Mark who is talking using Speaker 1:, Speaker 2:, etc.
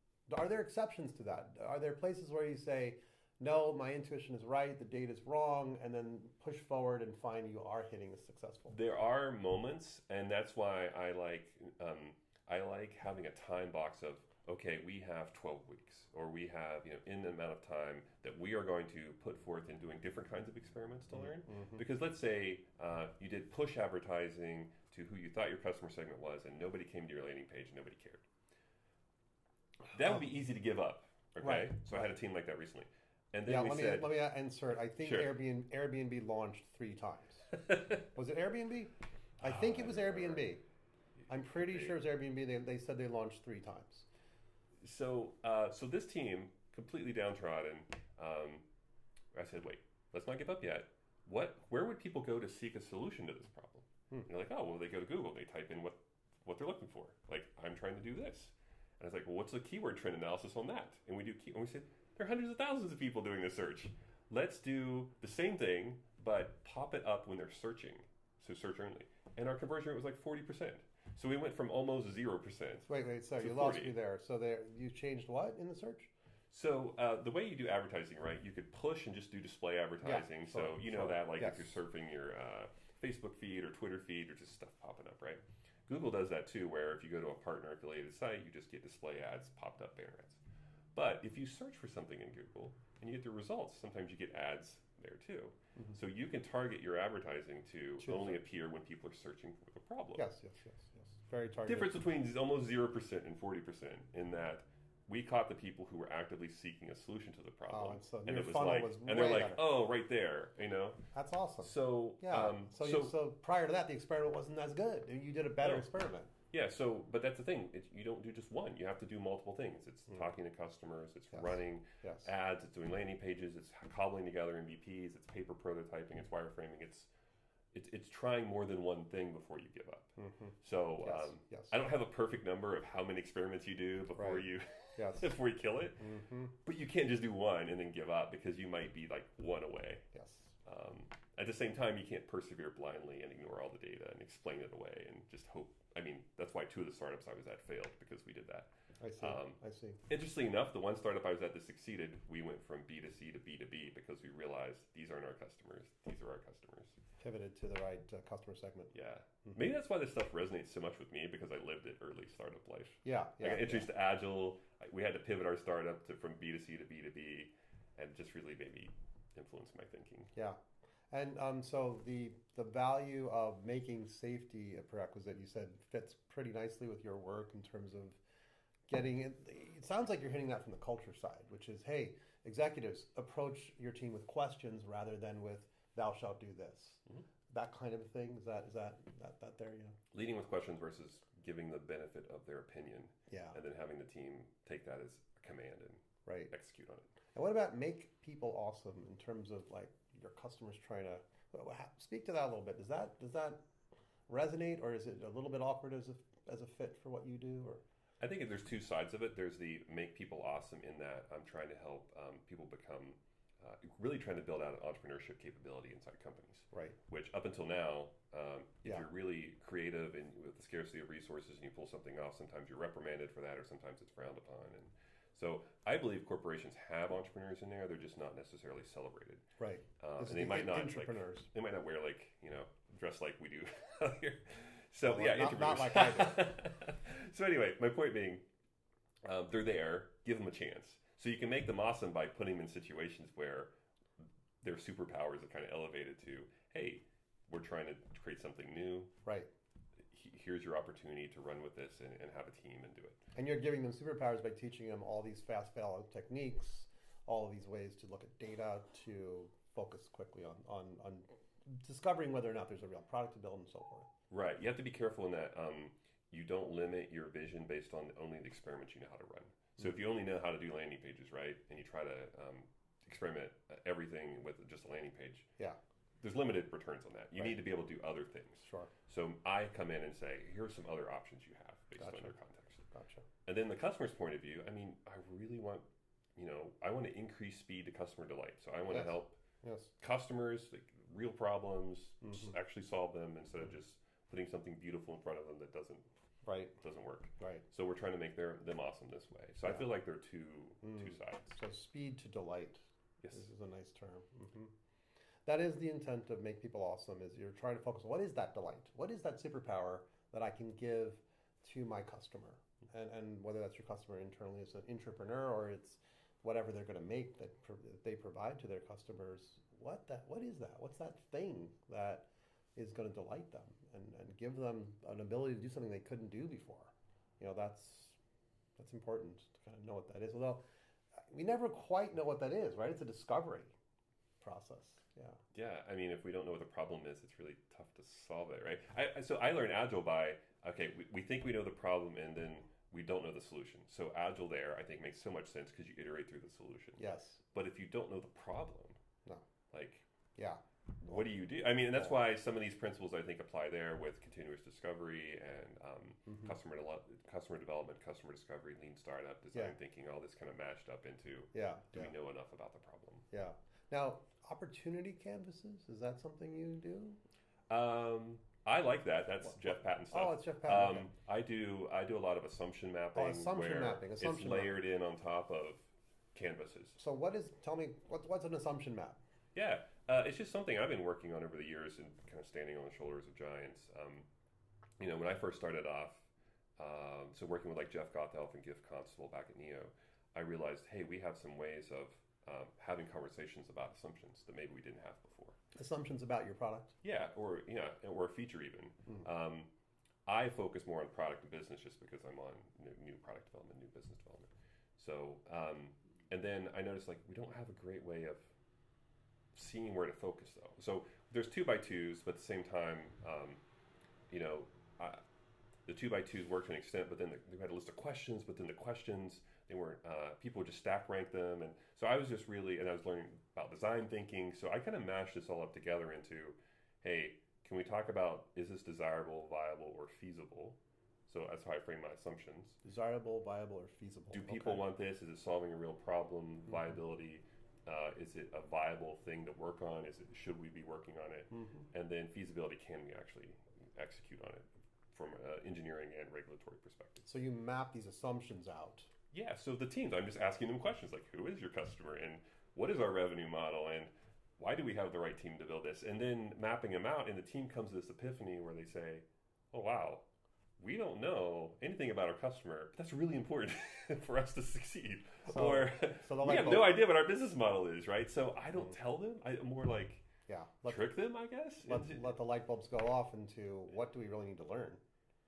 Speaker 1: Are there exceptions to that? Are there places where you say, no, my intuition is right, the data is wrong, and then push forward and find you are hitting a successful?
Speaker 2: There are moments, and that's why I like um, I like having a time box of okay, we have 12 weeks, or we have you know in the amount of time that we are going to put forth in doing different kinds of experiments to learn.
Speaker 1: Mhm.
Speaker 2: Because let's say uh, you did push advertising to who you thought your customer segment was, and nobody came to your landing page, and nobody cared. That would be easy to give up. Okay,
Speaker 1: Right,
Speaker 2: so I had a team like that recently, and then
Speaker 1: Yeah,
Speaker 2: we
Speaker 1: let me
Speaker 2: said,
Speaker 1: let me insert. I think
Speaker 2: Sure.
Speaker 1: Airbnb Airbnb launched three times. Was it Airbnb? I think
Speaker 2: Ah,
Speaker 1: it was
Speaker 2: remember.
Speaker 1: Airbnb. I'm pretty
Speaker 2: Maybe.
Speaker 1: sure it was Airbnb. They, they said they launched three times.
Speaker 2: So, uh, so this team, completely downtrodden. Um, I said, wait, let's not give up yet. What? Where would people go to seek a solution to this problem?
Speaker 1: Hmm.
Speaker 2: And they're like, oh, well, they go to Google. They type in what what they're looking for. Like, I'm trying to do this. And I was like, well, what's the keyword trend analysis on that? And we do. Key- and we said there are hundreds of thousands of people doing this search. Let's do the same thing, but pop it up when they're searching. So search only. And our conversion rate was like forty percent. So we went from almost zero percent
Speaker 1: Wait, wait, sorry, you lost me there. So there, you changed what in the search?
Speaker 2: So uh, the way you do advertising, right? You could push and just do display advertising. so
Speaker 1: sure,
Speaker 2: you know that, like
Speaker 1: Yes.
Speaker 2: if you're surfing your uh, Facebook feed or Twitter feed or just stuff popping up, right? Google does that too, where if you go to a partner affiliated site, you just get display ads, popped up banner ads. But if you search for something in Google and you get the results, sometimes you get ads there too.
Speaker 1: Mhm.
Speaker 2: So you can target your advertising to only appear when people are searching for the problem.
Speaker 1: Yes, yes, yes, yes. Very targeted.
Speaker 2: Difference between almost zero percent and forty percent in that we caught the people who were actively seeking a solution to the problem,
Speaker 1: Oh, and so
Speaker 2: and it was like,
Speaker 1: was
Speaker 2: and they're like,
Speaker 1: better.
Speaker 2: oh, right there, you know.
Speaker 1: That's awesome.
Speaker 2: So
Speaker 1: Yeah.
Speaker 2: um,
Speaker 1: so,
Speaker 2: so,
Speaker 1: you, so prior to that, the experiment wasn't as good. And you did a better
Speaker 2: No.
Speaker 1: experiment.
Speaker 2: yeah, so but that's the thing. It's, you don't do just one. You have to do multiple things. It's
Speaker 1: Mm.
Speaker 2: talking to customers. It's
Speaker 1: Yes.
Speaker 2: running
Speaker 1: Yes.
Speaker 2: ads. It's doing landing pages. It's cobbling together MVPs. It's paper prototyping. It's wireframing. It's it's, it's trying more than one thing before you give up.
Speaker 1: hmm
Speaker 2: So
Speaker 1: Yes.
Speaker 2: um,
Speaker 1: yes.
Speaker 2: I don't have a perfect number of how many experiments you do before
Speaker 1: Right.
Speaker 2: you
Speaker 1: yes.
Speaker 2: before you kill it.
Speaker 1: hmm
Speaker 2: But you can't just do one and then give up because you might be like one away.
Speaker 1: Yes.
Speaker 2: Um, at the same time, you can't persevere blindly and ignore all the data and explain it away and just hope. I mean, that's why two of the startups I was at failed because we did that.
Speaker 1: I see.
Speaker 2: Um,
Speaker 1: I see.
Speaker 2: Interestingly enough, the one startup I was at that succeeded, we went from B2C to B2B because we realized these aren't our customers, these are our customers.
Speaker 1: Pivoted to the right uh, customer segment.
Speaker 2: Yeah.
Speaker 1: Mhm.
Speaker 2: Maybe that's why this stuff resonates so much with me because I lived it early startup life.
Speaker 1: Yeah.
Speaker 2: I
Speaker 1: Yeah.
Speaker 2: got introduced to Agile. We had to pivot our startup to, from B2C to B2B and it just really made me influence my thinking.
Speaker 1: Yeah. And um, so the the value of making safety a prerequisite, you said, fits pretty nicely with your work in terms of getting it. It sounds like you're hitting that from the culture side, which is, hey, executives, approach your team with questions rather than with "Thou shalt do this."
Speaker 2: Mhm.
Speaker 1: That kind of thing. Is that is that that, that there? Yeah.
Speaker 2: Leading with questions versus giving the benefit of their opinion
Speaker 1: Yeah.
Speaker 2: and then having the team take that as a command and
Speaker 1: Right.
Speaker 2: execute on it.
Speaker 1: And what about make people awesome in terms of like your customers trying to speak to that a little bit? Does that does that resonate, or is it a little bit awkward as a as a fit for what you do? Or
Speaker 2: I think there's two sides of it. There's the make people awesome in that I'm trying to help um, people become uh, really trying to build out an entrepreneurship capability inside companies.
Speaker 1: right,
Speaker 2: Which up until now, um, if
Speaker 1: Yeah.
Speaker 2: you're really creative and with the scarcity of resources and you pull something off, sometimes you're reprimanded for that, or sometimes it's frowned upon. And so I believe corporations have entrepreneurs in there; they're just not necessarily celebrated,
Speaker 1: right.
Speaker 2: uh, and they might not like, they might not wear like you know dress like we do out here. So
Speaker 1: Well,
Speaker 2: yeah,
Speaker 1: not- not like I
Speaker 2: so anyway, my point being, um, they're there. Give them a chance. So you can make them awesome by putting them in situations where their superpowers are kind of elevated to, hey, we're trying to create something new.
Speaker 1: right,
Speaker 2: Here's your opportunity to run with this and, and have a team and do it.
Speaker 1: and you're giving them superpowers by teaching them all these fast follow techniques, all of these ways to look at data, to focus quickly on on on discovering whether or not there's a real product to build and so forth.
Speaker 2: Right. You have to be careful in that um, you don't limit your vision based on only the experiments you know how to run. So if you only know how to do landing pages, right, and you try to um, experiment uh, everything with just a landing page,
Speaker 1: Yeah.
Speaker 2: there's limited returns on that. You
Speaker 1: Right.
Speaker 2: need to be able to do other things.
Speaker 1: Sure,
Speaker 2: So I come in and say, here are some other options you have based
Speaker 1: Gotcha.
Speaker 2: on your context.
Speaker 1: gotcha.
Speaker 2: And then the customer's point of view, I mean, I really want, you know, I want to increase speed to customer delight. So I want
Speaker 1: Yes.
Speaker 2: to help
Speaker 1: Yes,
Speaker 2: customers, like real problems,
Speaker 1: Mhm.
Speaker 2: actually solve them instead of just putting something beautiful in front of them that doesn't
Speaker 1: Right.
Speaker 2: doesn't work.
Speaker 1: Right.
Speaker 2: So we're trying to make their them awesome this way. So I feel like they're two
Speaker 1: Mm.
Speaker 2: two sides.
Speaker 1: So speed to delight.
Speaker 2: Yes.
Speaker 1: This is a nice term. hmm That is the intent of make people awesome. Is you're trying to focus. on What is that delight? What is that superpower that I can give to my customer? And and whether that's your customer internally as an entrepreneur or it's whatever they're going to make that, pro- that they provide to their customers. What that? What is that? What's that thing that is going to delight them and, and give them an ability to do something they couldn't do before? You know, that's that's important to kind of know what that is. Although we never quite know what that is, right? It's a discovery process. Yeah.
Speaker 2: Yeah, I mean, if we don't know what the problem is, it's really tough to solve it, right? I, so I learned Agile by okay, we, we think we know the problem, and then we don't know the solution. So Agile there, I think, makes so much sense because you iterate through the solution.
Speaker 1: Yes.
Speaker 2: But if you don't know the problem. Like
Speaker 1: Yeah.
Speaker 2: what do you do? I mean, and that's why some of these principles I think apply there with continuous discovery and um,
Speaker 1: Mhm.
Speaker 2: customer de- customer development, customer discovery, lean startup, design
Speaker 1: Yeah.
Speaker 2: thinking, all this kind of mashed up into
Speaker 1: Yeah.
Speaker 2: do
Speaker 1: Yeah.
Speaker 2: we know enough about the problem?
Speaker 1: Yeah. Now, opportunity canvases is that something you do?
Speaker 2: Um, I like that. That's
Speaker 1: What-
Speaker 2: Jeff Patton stuff.
Speaker 1: Oh, it's Jeff Patton.
Speaker 2: Um, I do I do a lot of assumption mapping.
Speaker 1: Oh, assumption mapping, assumption
Speaker 2: it's layered in on top of canvases.
Speaker 1: So what is? Tell me what, what's an assumption map?
Speaker 2: Yeah, uh, it's just something I've been working on over the years and kind of standing on the shoulders of giants. Um, you know, when I first started off, um, so working with like Jeff Gothelf and Giff Constable back at Neo, I realized, hey, we have some ways of um, having conversations about assumptions that maybe we didn't have before.
Speaker 1: Assumptions about your product.
Speaker 2: Yeah, or yeah, or a feature even.
Speaker 1: Mm.
Speaker 2: Um, I focus more on product and business just because I'm on new, new product development, new business development. So, um, and then I noticed like we don't have a great way of seeing where to focus though. So there's two by twos, but at the same time, um, you know, I, the two by twos worked to an extent, but then the, they had a list of questions, but then the questions they weren't uh, people would just stack rank them, and so I was just really and I was learning about design thinking. So I kind of mashed this all up together into, hey, can we talk about is this desirable, viable, or feasible? So that's how I frame my assumptions.
Speaker 1: Desirable, viable, or feasible.
Speaker 2: Do people
Speaker 1: Okay.
Speaker 2: want this? Is it solving a real problem? Viability? Uh, is it a viable thing to work on? Is it should we be working on it?
Speaker 1: Mhm.
Speaker 2: And then feasibility: can we actually execute on it from an engineering and regulatory perspective?
Speaker 1: So you map these assumptions out.
Speaker 2: Yeah. So the teams, I'm just asking them questions like, who is your customer, and what is our revenue model, and why do we have the right team to build this? And then mapping them out, and the team comes to this epiphany where they say, "Oh wow." We don't know anything about our customer, but that's really important for us to succeed.
Speaker 1: So-
Speaker 2: or
Speaker 1: so
Speaker 2: we
Speaker 1: light
Speaker 2: have
Speaker 1: bulb-
Speaker 2: no idea what our business model is, right? So I don't mm-hmm. tell them. I more like
Speaker 1: Yeah. Let,
Speaker 2: trick them, I guess.
Speaker 1: let,
Speaker 2: into-
Speaker 1: let the light bulbs go off into what do we really need to learn?